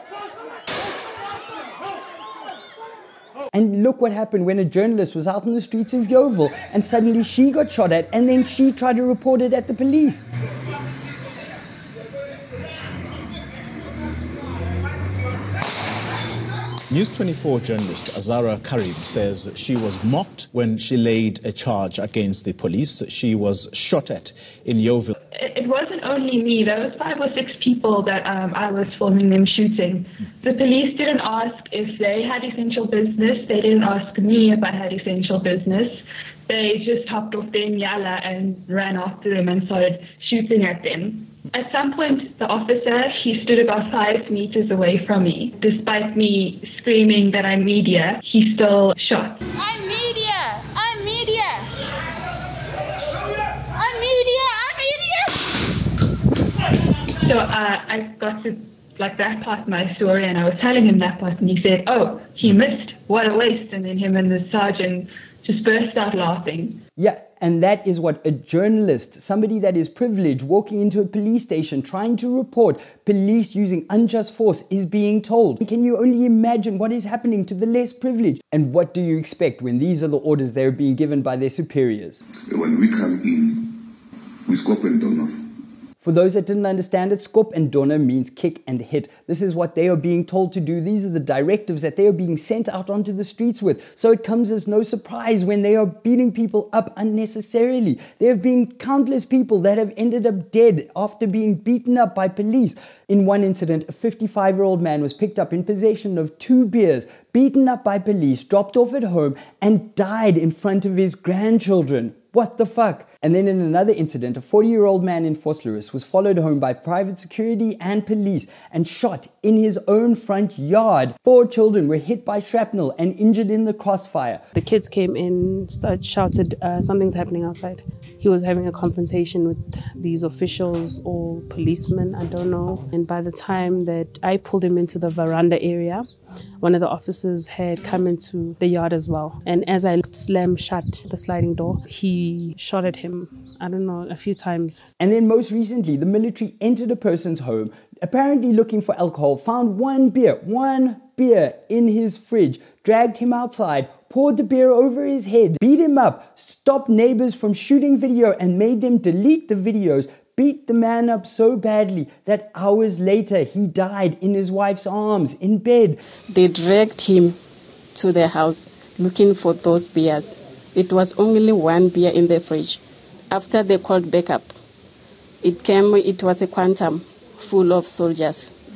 And look what happened when a journalist was out in the streets of Yeoville and suddenly she got shot at and then she tried to report it at the police. News 24 journalist Azarrah Karrim says she was mocked when she laid a charge against the police. She was shot at in Yeoville. It wasn't only me. There was five or six people that um, I was filming them shooting. The police didn't ask if they had essential business. They didn't ask me if I had essential business. They just hopped off their nyala and ran after them and started shooting at them. At some point, the officer, he stood about five meters away from me. Despite me screaming that I'm media, he still shot. I'm media. I'm media. I'm media. I'm media. So uh, I got to like that part of my story, and I was telling him that part, and he said, "Oh, he missed. What a waste!" And then him and the sergeant just burst out laughing. Yeah, and that is what a journalist, somebody that is privileged, walking into a police station trying to report police using unjust force, is being told. Can you only imagine what is happening to the less privileged? And what do you expect when these are the orders they're being given by their superiors? When we come in, we skop and donder. For those that didn't understand it, skop and donder means kick and hit. This is what they are being told to do. These are the directives that they are being sent out onto the streets with. So it comes as no surprise when they are beating people up unnecessarily. There have been countless people that have ended up dead after being beaten up by police. In one incident, a 55 year old man was picked up in possession of two beers, beaten up by police, dropped off at home, and died in front of his grandchildren. What the fuck? And then in another incident, a 40 year old man in Vosloorus was followed home by private security and police and shot in his own front yard. Four children were hit by shrapnel and injured in the crossfire. The kids came in, started, shouted, uh, something's happening outside. He was having a confrontation with these officials or policemen, I don't know. And by the time that I pulled him into the veranda area, one of the officers had come into the yard as well. And as I slammed shut the sliding door, he shot at him, I don't know, a few times. And then most recently, the military entered a person's home, apparently looking for alcohol, found one beer, one beer in his fridge, dragged him outside, poured the beer over his head, beat him up, stopped neighbors from shooting video, and made them delete the videos. Beat the man up so badly that hours later he died in his wife's arms in bed. They dragged him to their house looking for those beers. It was only one beer in the fridge. After they called backup, it came, it was a quantum full of soldiers.